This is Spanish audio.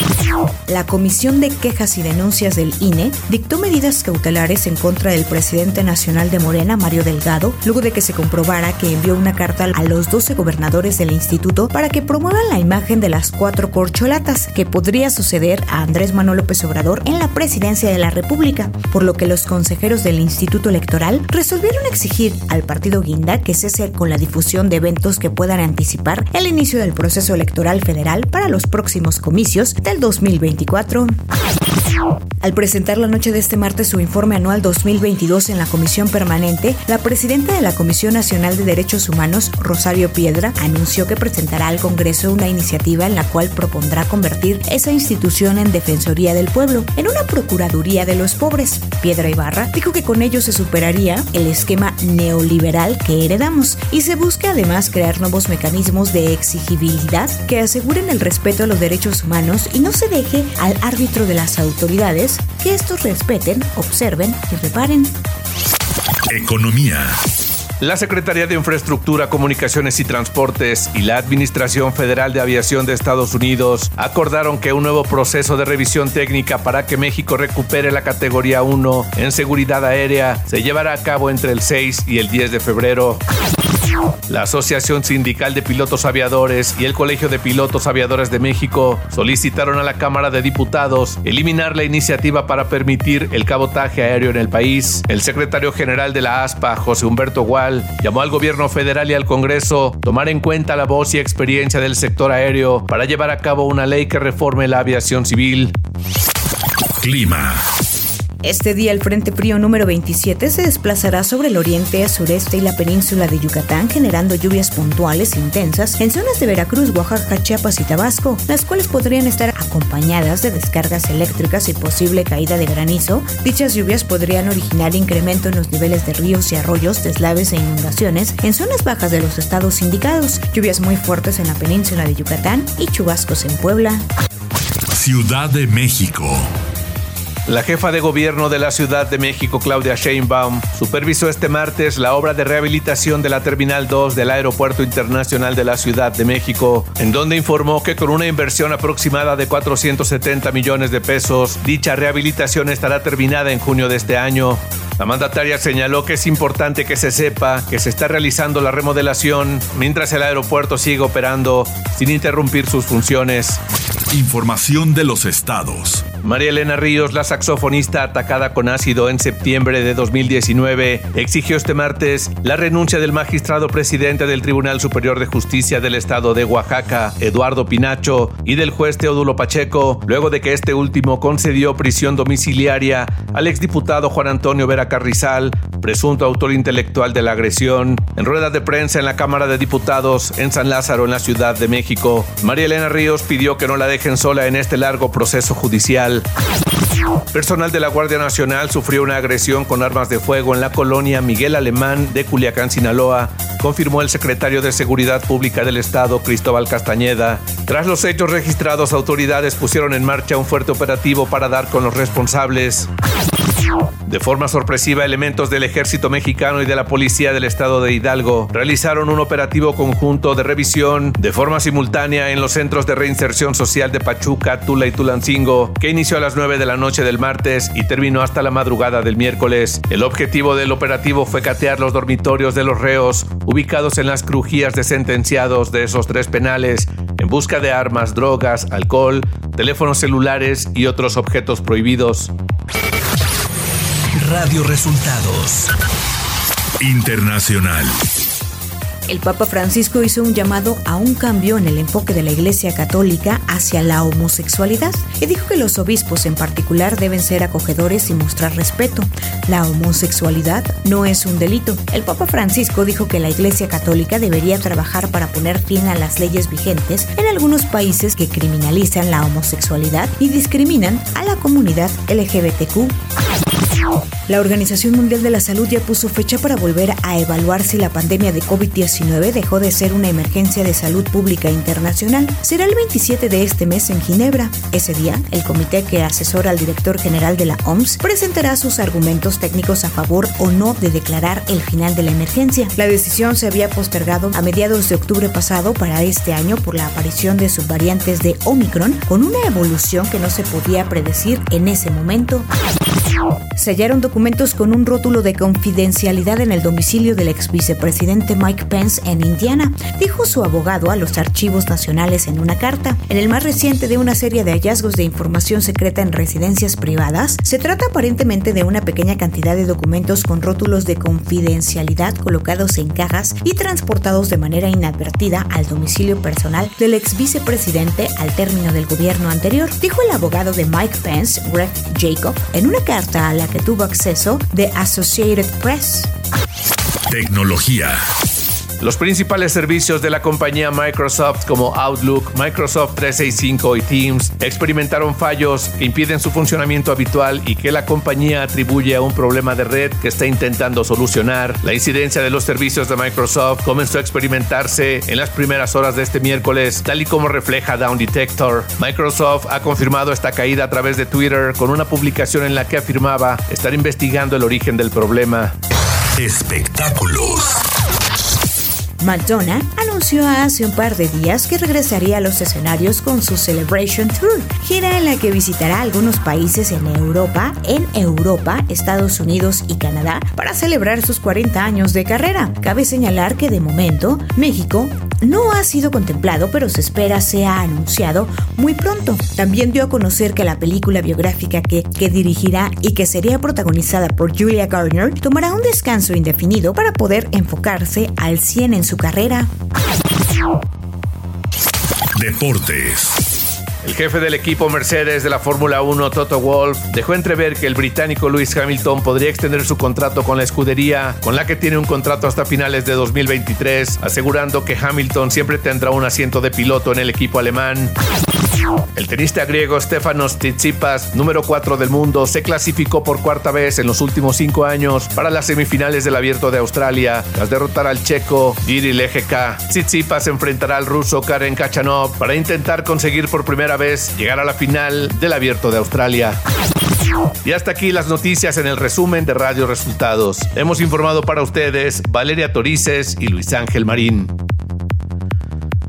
La Comisión de Quejas y Denuncias del INE dictó medidas cautelares en contra del presidente nacional de Morena, Mario Delgado, luego de que se comprobara que envió una carta a los 12 gobernadores del instituto para que promuevan la imagen de las cuatro corcholatas que podría suceder a Andrés Manuel López Obrador en la presidencia de la República, por lo que los consejeros del Instituto Electoral resolvieron exigir al partido Guinda que cese con la difusión de eventos que puedan anticipar el inicio del proceso electoral federal para los próximos comicios del 2024. Al presentar la noche de este martes su informe anual 2022 en la Comisión Permanente, la presidenta de la Comisión Nacional de Derechos Humanos, Rosario Piedra, anunció que presentará al Congreso una iniciativa en la cual propondrá convertir esa institución en Defensoría del Pueblo, en una Procuraduría de los Pobres. Piedra Ibarra dijo que con ello se superaría el esquema neoliberal que heredamos y se busca además crear nuevos mecanismos de exigibilidad que aseguren el respeto a los derechos humanos y no se deje al árbitro de las autoridades que estos respeten, observen y reparen. Economía. La Secretaría de Infraestructura, Comunicaciones y Transportes y la Administración Federal de Aviación de Estados Unidos acordaron que un nuevo proceso de revisión técnica para que México recupere la categoría 1 en seguridad aérea se llevará a cabo entre el 6 y el 10 de febrero. La Asociación Sindical de Pilotos Aviadores y el Colegio de Pilotos Aviadores de México solicitaron a la Cámara de Diputados eliminar la iniciativa para permitir el cabotaje aéreo en el país. El secretario general de la ASPA, José Humberto Gual, llamó al gobierno federal y al Congreso tomar en cuenta la voz y experiencia del sector aéreo para llevar a cabo una ley que reforme la aviación civil. Clima. Este día el Frente Frío número 27 se desplazará sobre el oriente, sureste y la península de Yucatán, generando lluvias puntuales intensas en zonas de Veracruz, Oaxaca, Chiapas y Tabasco, las cuales podrían estar acompañadas de descargas eléctricas y posible caída de granizo. Dichas lluvias podrían originar incremento en los niveles de ríos y arroyos, deslaves e inundaciones en zonas bajas de los estados indicados, lluvias muy fuertes en la península de Yucatán y chubascos en Puebla. Ciudad de México. La jefa de gobierno de la Ciudad de México, Claudia Sheinbaum, supervisó este martes la obra de rehabilitación de la Terminal 2 del Aeropuerto Internacional de la Ciudad de México, en donde informó que con una inversión aproximada de 470 millones de pesos, dicha rehabilitación estará terminada en junio de este año. La mandataria señaló que es importante que se sepa que se está realizando la remodelación mientras el aeropuerto sigue operando sin interrumpir sus funciones. Información de los estados. María Elena Ríos, la saxofonista atacada con ácido en septiembre de 2019, exigió este martes la renuncia del magistrado presidente del Tribunal Superior de Justicia del Estado de Oaxaca, Eduardo Pinacho, y del juez Teodulo Pacheco, luego de que este último concedió prisión domiciliaria al exdiputado Juan Antonio Vera Carrizal, presunto autor intelectual de la agresión, en rueda de prensa en la Cámara de Diputados en San Lázaro, en la Ciudad de México. María Elena Ríos pidió que no la dejen sola en este largo proceso judicial. Personal de la Guardia Nacional sufrió una agresión con armas de fuego en la colonia Miguel Alemán de Culiacán, Sinaloa, confirmó el secretario de Seguridad Pública del Estado, Cristóbal Castañeda. Tras los hechos registrados, autoridades pusieron en marcha un fuerte operativo para dar con los responsables. De forma sorpresiva, elementos del ejército mexicano y de la policía del estado de Hidalgo realizaron un operativo conjunto de revisión de forma simultánea en los centros de reinserción social de Pachuca, Tula y Tulancingo, que inició a las 9 de la noche del martes y terminó hasta la madrugada del miércoles. El objetivo del operativo fue catear los dormitorios de los reos ubicados en las crujías de sentenciados de esos tres penales en busca de armas, drogas, alcohol, teléfonos celulares y otros objetos prohibidos. Radio Resultados. Internacional. El Papa Francisco hizo un llamado a un cambio en el enfoque de la Iglesia Católica hacia la homosexualidad y dijo que los obispos en particular deben ser acogedores y mostrar respeto. La homosexualidad no es un delito. El Papa Francisco dijo que la Iglesia Católica debería trabajar para poner fin a las leyes vigentes en algunos países que criminalizan la homosexualidad y discriminan a la comunidad LGBTQ. La Organización Mundial de la Salud ya puso fecha para volver a evaluar si la pandemia de COVID-19 dejó de ser una emergencia de salud pública internacional. Será el 27 de este mes en Ginebra. Ese día, el comité que asesora al director general de la OMS presentará sus argumentos técnicos a favor o no de declarar el final de la emergencia. La decisión se había postergado a mediados de octubre pasado para este año por la aparición de subvariantes de Omicron con una evolución que no se podía predecir en ese momento. Sellaron documentos con un rótulo de confidencialidad en el domicilio del ex vicepresidente Mike Pence en Indiana, dijo su abogado a los archivos nacionales en una carta. En el más reciente de una serie de hallazgos de información secreta en residencias privadas, se trata aparentemente de una pequeña cantidad de documentos con rótulos de confidencialidad colocados en cajas y transportados de manera inadvertida al domicilio personal del ex vicepresidente al término del gobierno anterior, dijo el abogado de Mike Pence, Greg Jacob, en una carta a la que tuvo acceso de Associated Press. Tecnología. Los principales servicios de la compañía Microsoft como Outlook, Microsoft 365 y Teams experimentaron fallos que impiden su funcionamiento habitual y que la compañía atribuye a un problema de red que está intentando solucionar. La incidencia de los servicios de Microsoft comenzó a experimentarse en las primeras horas de este miércoles, tal y como refleja Down Detector. Microsoft ha confirmado esta caída a través de Twitter con una publicación en la que afirmaba estar investigando el origen del problema. Espectáculos. Madonna anunció hace un par de días que regresaría a los escenarios con su Celebration Tour, gira en la que visitará algunos países en Europa, en Europa, Estados Unidos y Canadá para celebrar sus 40 años de carrera. Cabe señalar que de momento México no ha sido contemplado, pero se espera sea anunciado muy pronto. También dio a conocer que la película biográfica que, que dirigirá y que sería protagonizada por Julia Garner tomará un descanso indefinido para poder enfocarse al 100 en su carrera. Deportes. El jefe del equipo Mercedes de la Fórmula 1, Toto Wolff, dejó entrever que el británico Lewis Hamilton podría extender su contrato con la escudería, con la que tiene un contrato hasta finales de 2023, asegurando que Hamilton siempre tendrá un asiento de piloto en el equipo alemán. El tenista griego Stefanos Tsitsipas, número 4 del mundo, se clasificó por cuarta vez en los últimos cinco años para las semifinales del Abierto de Australia, tras derrotar al checo Iril EGK. Tsitsipas enfrentará al ruso Karen Kachanov para intentar conseguir por primera vez llegar a la final del Abierto de Australia. Y hasta aquí las noticias en el resumen de Radio Resultados. Hemos informado para ustedes Valeria Torices y Luis Ángel Marín.